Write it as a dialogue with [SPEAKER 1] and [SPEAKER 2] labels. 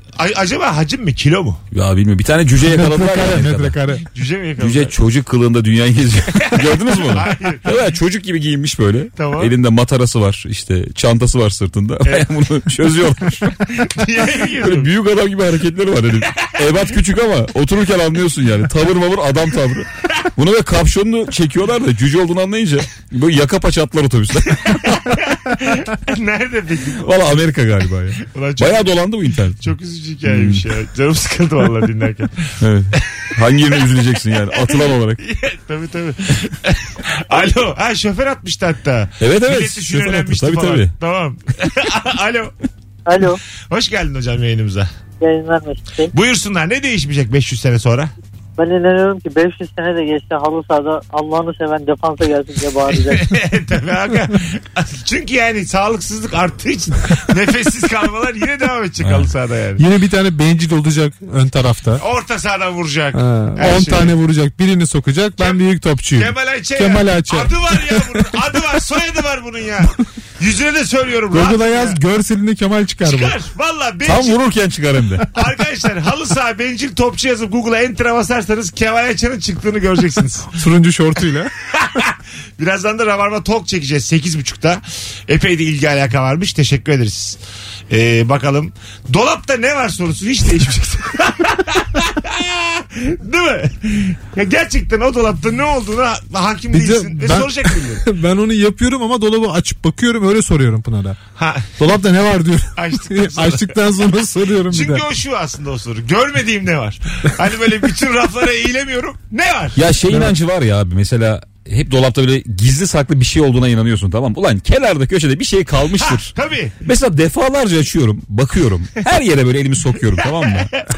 [SPEAKER 1] Ay, acaba hacim mi kilo mu?
[SPEAKER 2] Ya bilmiyorum bir tane cüce yakaladılar ya. Amerika'da.
[SPEAKER 3] metrekare.
[SPEAKER 1] Cüce mi yakaladı?
[SPEAKER 2] Cüce çocuk kılığında dünyayı geziyor. Gördünüz mü onu?
[SPEAKER 1] Hayır.
[SPEAKER 2] Evet, çocuk gibi giyinmiş böyle.
[SPEAKER 1] Tamam.
[SPEAKER 2] Elinde matarası var işte çantası var sırtında.
[SPEAKER 1] Evet.
[SPEAKER 2] Bunu çözüyorlar.
[SPEAKER 1] Dünyaya
[SPEAKER 2] Böyle
[SPEAKER 1] girdim.
[SPEAKER 2] büyük adam gibi hareketleri var. elinde. Ebat küçük ama otururken anlıyorsun yani. Tavır mavır adam tavrı. Bunu ve kapşonunu çekiyorlar da cüce olduğunu anlayınca böyle yaka paça atlar otobüsler.
[SPEAKER 1] Nerede peki?
[SPEAKER 2] Valla Amerika galiba ya.
[SPEAKER 1] Ulan çok,
[SPEAKER 2] Bayağı dolandı bu internet.
[SPEAKER 1] çok üzücü hikayeymiş
[SPEAKER 2] Hmm.
[SPEAKER 1] ya. Canım sıkıldı vallahi dinlerken.
[SPEAKER 2] Evet. Hangi yerine üzüleceksin yani atılan olarak.
[SPEAKER 1] tabii tabii. Alo. Ha şoför atmıştı hatta.
[SPEAKER 2] Evet evet.
[SPEAKER 1] Bileti
[SPEAKER 2] Şoför atmış.
[SPEAKER 1] sinirlenmişti
[SPEAKER 2] Tabii
[SPEAKER 1] falan.
[SPEAKER 2] tabii.
[SPEAKER 1] Tamam. Alo.
[SPEAKER 4] Alo.
[SPEAKER 1] Hoş geldin hocam yayınımıza.
[SPEAKER 4] Yayınlar Mesut Bey.
[SPEAKER 1] Buyursunlar ne değişmeyecek 500 sene sonra?
[SPEAKER 4] Ben inanıyorum ki 500 sene de geçti halı sahada Allah'ını seven defansa gelsin diye bağıracak.
[SPEAKER 1] Tabii aga. Çünkü yani sağlıksızlık arttığı için nefessiz kalmalar yine devam edecek halı sahada yani.
[SPEAKER 3] Yine bir tane bencil olacak ön tarafta.
[SPEAKER 1] Orta sahadan vuracak.
[SPEAKER 3] Ha,
[SPEAKER 1] Her
[SPEAKER 3] 10
[SPEAKER 1] şey.
[SPEAKER 3] tane vuracak. Birini sokacak. Ben büyük topçuyum.
[SPEAKER 1] Kemal Ayça. ya.
[SPEAKER 3] Kemal Ayça.
[SPEAKER 1] Adı var ya bunun. Adı var. Soyadı var bunun ya. Yüzüne de söylüyorum. rahat
[SPEAKER 3] Google'a
[SPEAKER 1] ya.
[SPEAKER 3] yaz görselinde Kemal çıkar bu.
[SPEAKER 1] Çıkar. Valla
[SPEAKER 2] Tam
[SPEAKER 1] bencil.
[SPEAKER 2] vururken çıkar hem de.
[SPEAKER 1] Arkadaşlar halı saha bencil topçu yazıp Google'a enter'a basarsanız Kemal Ayça'nın çıktığını göreceksiniz.
[SPEAKER 3] Turuncu şortuyla.
[SPEAKER 1] Birazdan da Rabarba Talk çekeceğiz 8.30'da. Epey de ilgi alaka varmış. Teşekkür ederiz. Ee, bakalım. Dolapta ne var sorusu hiç değişmeyecek. Değil mi? Ya gerçekten o dolapta ne olduğuna hakim
[SPEAKER 3] Bir de
[SPEAKER 1] değilsin. Ve
[SPEAKER 3] ben-
[SPEAKER 1] soracak mıyım?
[SPEAKER 3] ben onu yapıyorum ama dolabı açıp bakıyorum öyle soruyorum Pınar'a.
[SPEAKER 1] Ha,
[SPEAKER 3] Dolapta ne var diyorum.
[SPEAKER 1] Açtıktan sonra.
[SPEAKER 3] Açtıktan sonra soruyorum bir de.
[SPEAKER 1] çünkü o şu aslında o soru. Görmediğim ne var? Hani böyle bütün raflara eğilemiyorum. Ne var?
[SPEAKER 2] Ya şey inancı var ya abi mesela hep dolapta böyle gizli saklı bir şey olduğuna inanıyorsun tamam mı? Ulan kenarda köşede bir şey
[SPEAKER 1] Ha,
[SPEAKER 2] kalmıştır.
[SPEAKER 1] tabii.
[SPEAKER 2] Mesela defalarca açıyorum, bakıyorum. Her yere böyle elimi sokuyorum tamam mı?